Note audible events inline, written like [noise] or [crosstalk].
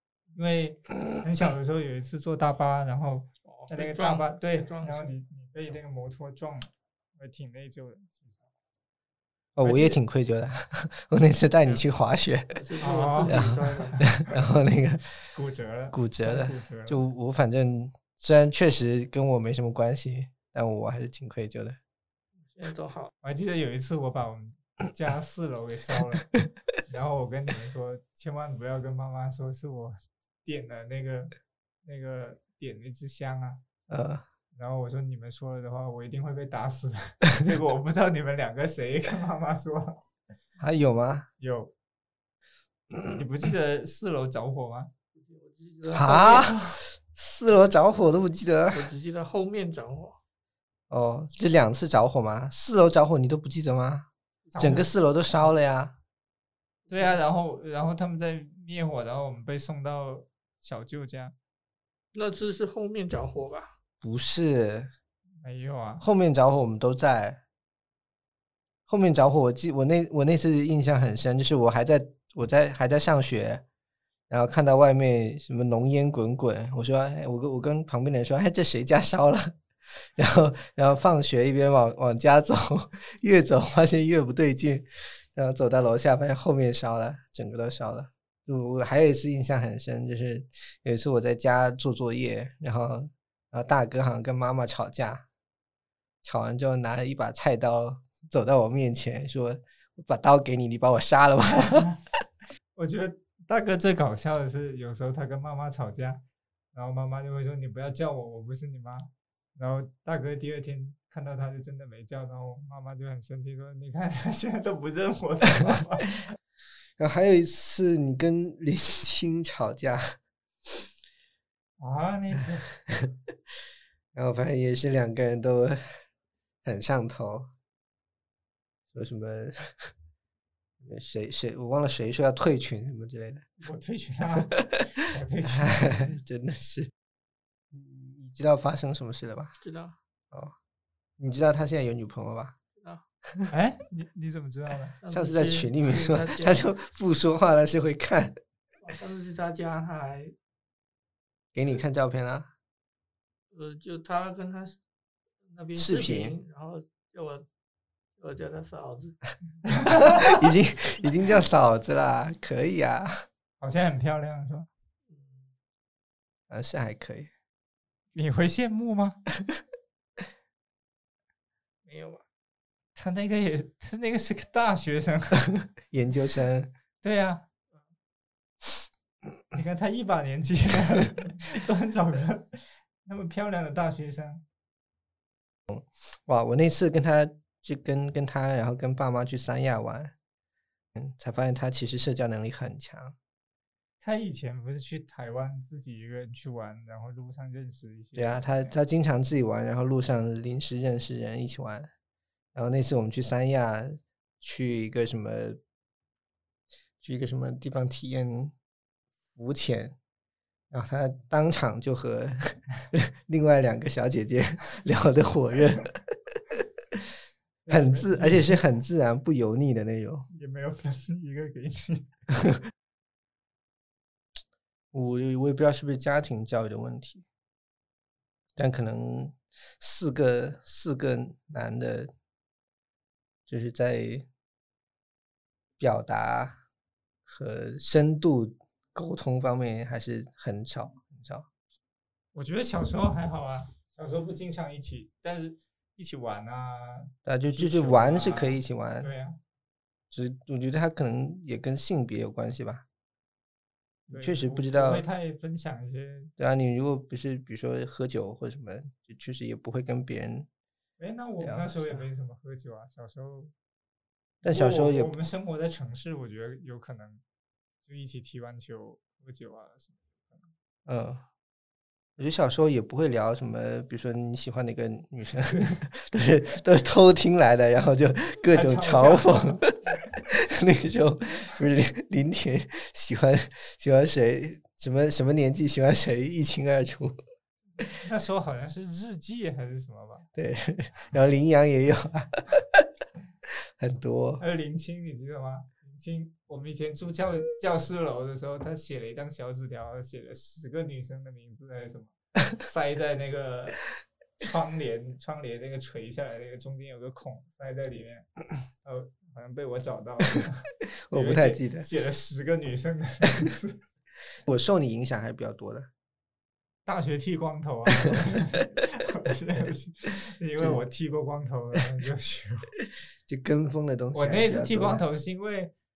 因为很小的时候有一次坐大巴，然后哦在那被个大撞巴了对被，撞然后是你你被那个摩托撞了，我挺内疚的。其实哦，而我也且嗯挺愧疚的。 [laughs] 我那次带你去滑雪，这是我自啊哦己摔 [laughs] [laughs] 的。然后那个骨折了，骨折了骨，折了。就我反正虽然确实跟我没什么关系，但我还是挺愧疚的。现在都好，我还记得有一次我把我们家四楼给烧 [laughs] 了，然后我跟你们说，千万不要跟妈妈说是我 [laughs] 点的那个那个点那支香啊。呃，然后我说你们说了的话，我一定会被 [laughs] 打死的。结果我不知道你们两个谁跟妈妈说还有吗？有，你不记得四楼着火吗？我只记得啊后面， [laughs] 四楼着火都不记得我只记得后面着火，哦，这两次着火吗？四楼着火你都不记得吗？整个四楼都烧了呀。对啊，然后然后他们在灭火，然后我们被送到小舅家。那次是后面着火吧？不是，没有啊，后面着火我们都在。后面着火，我记我那我那次印象很深，就是我还在我在还在上学，然后看到外面什么浓烟滚滚，我说哎我跟我跟旁边的人说，哎这谁家烧了？ [laughs] 然后然后放学一边往往家走， [laughs] 越走发现越不对劲，然后走到楼下发现后面烧了，整个都烧了。嗯我我还有一次印象很深，就是有一次我在家做作业，然后然后大哥好像跟妈妈吵架，吵完之后拿了一把菜刀走到我面前说：“我把刀给你，你把我杀了吧。我觉得大哥最搞笑的是，有时候他跟妈妈吵架，然后妈妈就会说：“你不要叫我，我不是你妈。”然后大哥第二天看到他就真的没叫，然后妈妈就很生气说：“你看他现在都不认我的妈妈。”然后还有一次你跟林青吵架，啊，那次然后反正也是两个人都很上头，说什么 [laughs] 谁谁我忘了谁说要退群什么之类的。我退群了，我退群。 [laughs] 真的是，嗯你知道发生什么事了吧？知道，你知道他现在有女朋友吧？哎，你你怎么知道的？上次在去群里 [laughs] 面去说，家他就不说话了，是会看，上次去他家，他还给你看照片 [laughs] 啦。呃，就他跟他那边视视频然后叫我叫我叫他嫂子，已经已经叫嫂子啦，可以啊，好像很漂亮，是吧？啊是还可以。你会羡慕吗？没有吧？他那个也，他那个是个大学生。研究生，对呀、嗯你看他一把年纪都能找个那么漂亮的大学生，哇！我那次跟他就跟跟他，然后跟爸妈去三亚玩，嗯，才发现他其实社交能力很强。他以前不是去台湾自己一个人去玩，然后路上认识一些对啊，人他这样他经常自己玩，然后路上临时认识人一起玩，然后那次我们去三亚，去一个什么，去一个什么地方体验浮潜，然后他当场就和 [laughs] 另外两个小姐姐 [laughs] 聊得火热， [laughs] 很自，而且是很自然不油腻的那种。也没有分一个给你。我我也不知道是不是家庭教育的问题，但可能四个四个男的，就是在表达和深度沟通方面还是很少很少。我觉得小时候还好啊，小时候不经常一起，但是一起玩啊，啊，就踢就是球玩是可啊以一起玩，对啊，只是我觉得他可能也跟性别有关系吧。对确实不知不道会太分享一些。对啊，你如果不是比如说喝酒或者什么，就确实也不会跟别人。哎，那我们了那时候也解没怎么喝酒啊，小时候。但不小过时候我也我们生活在城市，我觉得有可能就一起踢完球、喝酒啊什么。嗯，我觉得小时候也不会聊什么，比如说你喜欢哪个女生， [laughs] 都是都是偷听来的，然后 [laughs] 就各还种嘲嘲笑讽。那个时候不是林林田喜欢喜欢谁，什么什么年纪喜欢谁一清二楚。 [laughs] 那时候好像是日记还是什么吧？对，然后羚羊也有啊很多还有林青，你记得吗？林青，我们以前住教教室楼的时候，他写了一张小纸条，写了十个女生的名字还是什么，塞在那个窗帘窗帘那个垂下来那个中间有个孔，塞在里面。呃，好像被我找到了，我有不太写记得写了十个女生的名字。我受你影响还比较多的。大学剃光头啊！我现在因为我剃过光头，然后就学会。就跟风的东西我还比较多的。那次剃光头是因为